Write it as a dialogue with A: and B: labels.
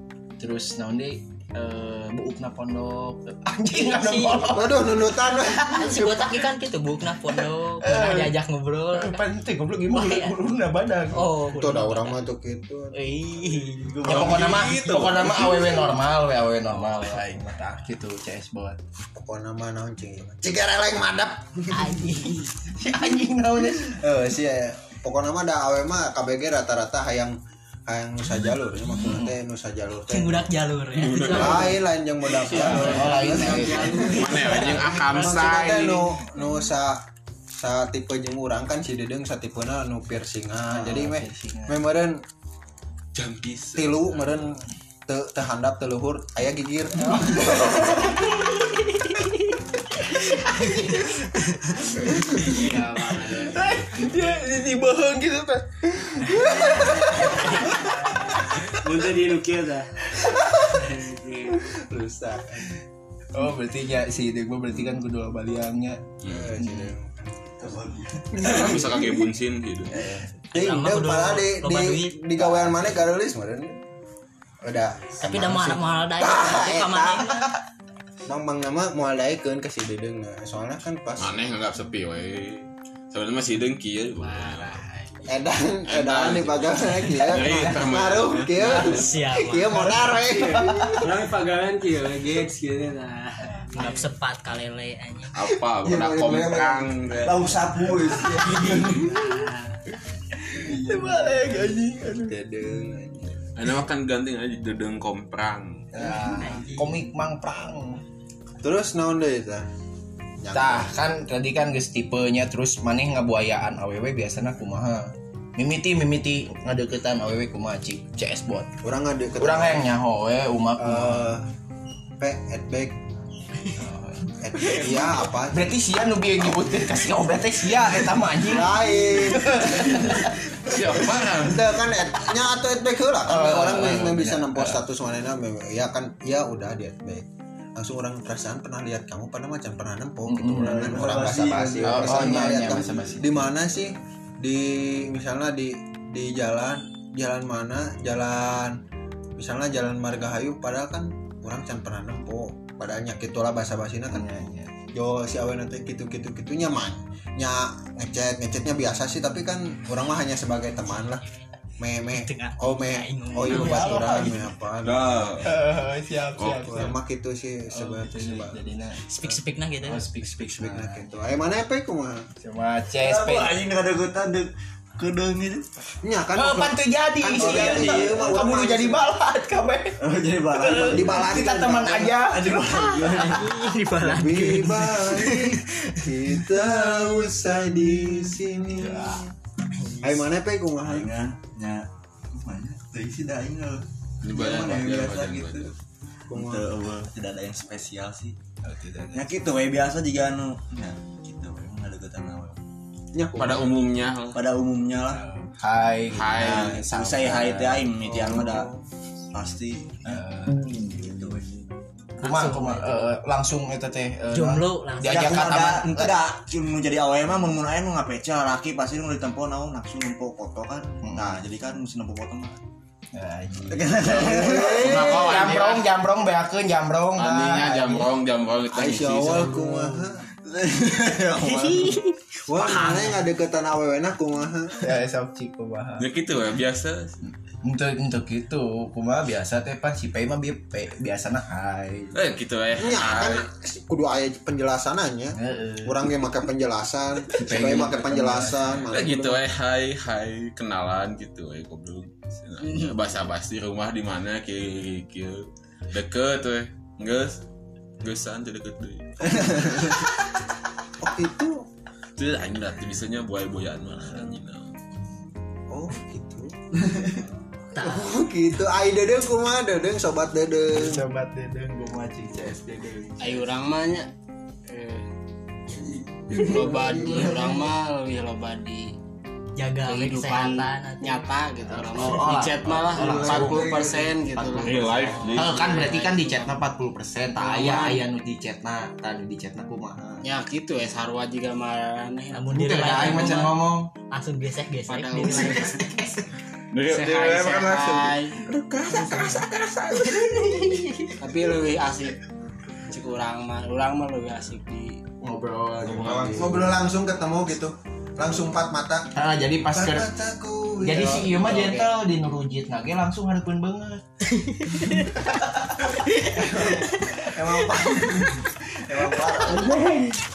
A: terus naon deh eh, buuk na pondok anjing ada
B: Si-
A: pondok
C: waduh nunutan we.
B: Si botak ikan gitu bukna pondok, pernah diajak ngobrol.
A: penting goblok gimana udah badan
B: Oh,
C: itu ada orang mah tuh gitu
B: Ih, gua-
A: ya pokoknya mah pokoknya mah aww normal we aww normal aing mah tah, gitu cs buat
C: pokoknya mah naon cing ciga releng madep
B: anjing.
A: si anjing naonnya
C: eh sih ya pokoknya mah da awe mah KBG rata-rata hayang hayang nusa jalur ya maksudnya teh nusa jalur teh
B: Cing budak jalur ya.
C: lain lain yang modal jalur
A: oh lain lain
D: Mana ya anjing akam
C: maksudnya teh
D: say.
C: nu nu sa sa tipe jeung urang kan si dedeng sa tipena nu
B: Ah,
C: piercingan jadi meh
A: piercingan.
C: meh meureun
D: Jangkis.
C: tilu meureun teu teu handap teu luhur aya gigir
A: dia dibahang gitu teh
E: Nanti di nukil dah.
A: rusak oh berarti ya si ide gue berarti kan kudu baliangnya
D: Emang bisa kakek bunsin gitu
C: Jadi
B: Lama
C: dia
B: kudu
C: malah di
B: loba
C: di
B: duit.
C: di gawean mana garelis meureun. Udah.
B: Tapi udah mahal mahal ya. daya.
C: Tah,
B: Tapi
C: eta.
B: kemana?
C: Mang nama moal daekeun ke si Dedeung. nah. Soalnya kan pas
D: aneh nggak sepi weh sebenarnya masih ya. dengkil
C: edan edan di pagawean kieu.
D: Jadi, termen.
C: Ngaruh kieu.
B: Siapa?
C: Kieu modar we.
F: Orang pagalan kieu gex kieu nah.
B: Nggak sepat kalele anjing.
D: apa pernah
C: boleh, boleh,
D: komprang teh.
C: Tahu sapu.
A: balik anjing aduh
C: Dedeung. anjing.
D: Ini mah kan ganting aja dedeng komprang
A: Nah, komik mang prang
C: Terus naon deui tah?
A: Tah kan tadi kan geus tipenya terus maneh ngabuayaan awewe biasanya kumaha. Mimiti mimiti ngadeketan awewe kumaha cik CS bot.
C: Urang ngade ke
A: Urang yang nyaho we umak.
C: eh P headback. Headback. Iya apa?
A: Berarti sia nu bieu nyebutkeun ka si obat teh sia eta mah anjing.
C: Lain.
A: Ya,
D: siapa
C: Udah kan ad- nya atau adback heula kan
A: Oh,
C: orang
A: oh, oh,
C: yang bisa
A: iya.
C: nempo status manehna memang- ya kan ya udah di adback. Langsung orang perasaan pernah lihat kamu pada macan pernah nempo gitu
A: Mm-mm.
C: orang kan orang basa basi.
E: Basa-basi.
A: Oh, oh, iya, iya, basa-basi.
C: Di mana sih? Di misalnya di di jalan jalan mana? Jalan misalnya jalan Margahayu padahal kan orang can pernah nempo. Padahal nyakitulah basa basina kan yo si awe nanti gitu gitu gitunya man nya ngechat ngechatnya biasa sih tapi kan orang mah hanya sebagai teman lah me me
B: Tengah.
C: oh me oh iya baturan me apa
D: Nah,
A: siap
D: siap,
C: orang mah gitu
A: Oh,
C: sih sebagai sebagai
A: Jadina
B: Speak speak nah gitu.
A: Oh, speak speak speak.
C: nah gitu eh mana apa kumaha
A: Cuma CS
E: Aku anjing kada gue tanduk kedeng gitu.
C: nya kan
A: Oh, pantu jadi
C: Kan
A: sih.
C: orang iya, mah
A: Kamu nu
C: orang
A: jadi
C: sih.
A: balat kabeh.
E: Oh jadi barang.
C: di balan
A: Kita teman aja.
B: Ini balas.
C: lebih baik kita usai di sini Ayo mana apa kumaha
E: Alingan nya mana? Tuh isi dah aing lo.
D: ini banyak
E: Mana
D: banyak
E: yang biasa
D: banyak
E: gitu.
D: banyak.
C: kumaha
E: Tuh, eueuh, tidak ada yang spesial sih. Ya gitu we biasa juga anu. Nah, gitu we ngadeukeutan we.
C: nya
D: pada umumnya lah.
E: Pada umumnya lah. Nah, ya,
A: Hai.
D: hai
E: Usai haid teh aing mitian mah dah pasti. Gitu we.
A: Kuma kuma eh, langsung eta teh. eh,
B: Jomblo langsung.
A: Diajak
E: Aku
A: ka
E: ada,
A: taman.
E: ente da, cuma jadi awe mah mun mun aya nu ngapeca laki pasti nu ditempo naon nafsu nempo foto kan. Nah, jadi kan mesti nempo foto mah.
A: Anjing.
D: kenapa anjing
A: Nah, iya. jambrong jambrong beakeun jambrong nah.
D: anjingnya jamrong jamrong itu
C: Aisyah Oh, awal
A: Oh.
C: kumaha Wah, mana yang ada deketan awewe nah kumaha.
A: ya sok cik kumaha
D: ya gitu ya biasa
A: untuk untuk itu kumaha biasa teh pan si pay mah bi- pe- biasana hai
D: eh gitu ya
C: Nya kan
D: Hai.
C: kudu aya penjelasanannya.
A: Heeh.
C: Orang yang make penjelasan,
A: Si
C: supaya
A: Peggy
C: make penjelasan.
D: Eh, gitu ya hai hai kenalan gitu ya goblok bahasa basi rumah di mana ki ki deket eh, weh geus geusan teu deket eh. deui
C: Oh, itu.
D: teu anjing lah teu bisanya buaya-buayaan mah anjing lah.
C: Oh, gitu.
B: Tah.
C: Oh, gitu. Ai dedeng kumaha dedeng sobat dedeng.
A: sobat dedeng kumaha cik CS dedeng
F: Ayo orang mah nya. Eh, Loba di orang mah lebih loba di
B: Jaga
F: kehidupan
B: kesehatan.
F: nyata gitu orang mah.
A: Oh, oh,
F: Di chat mah lah 40% gitu lah.
D: real life di
A: Eh kan berarti kan di chatna 40 persen, tak ayah ayah nu di chatna, tak nu di chatna kumaha.
F: Ya gitu ya sarua juga marane.
G: Iya.
B: Namun
A: Mungkin
B: diri
A: ada aing macam ngomong.
B: langsung gitu. gesek gesek.
F: Pada mulai
D: Sehai, sehai.
F: sehai-sehai tapi lebih asik cik orang mah orang mah lebih asik di
A: Ngobrol.
C: Ngobrol langsung ketemu gitu. Langsung empat mata.
A: Ah jadi pas ke
C: Mataku.
A: jadi
C: Ya.
A: si ieu mah gentle di nurujit nage langsung hareupeun banget.
C: emang pak. Emang pak. Ai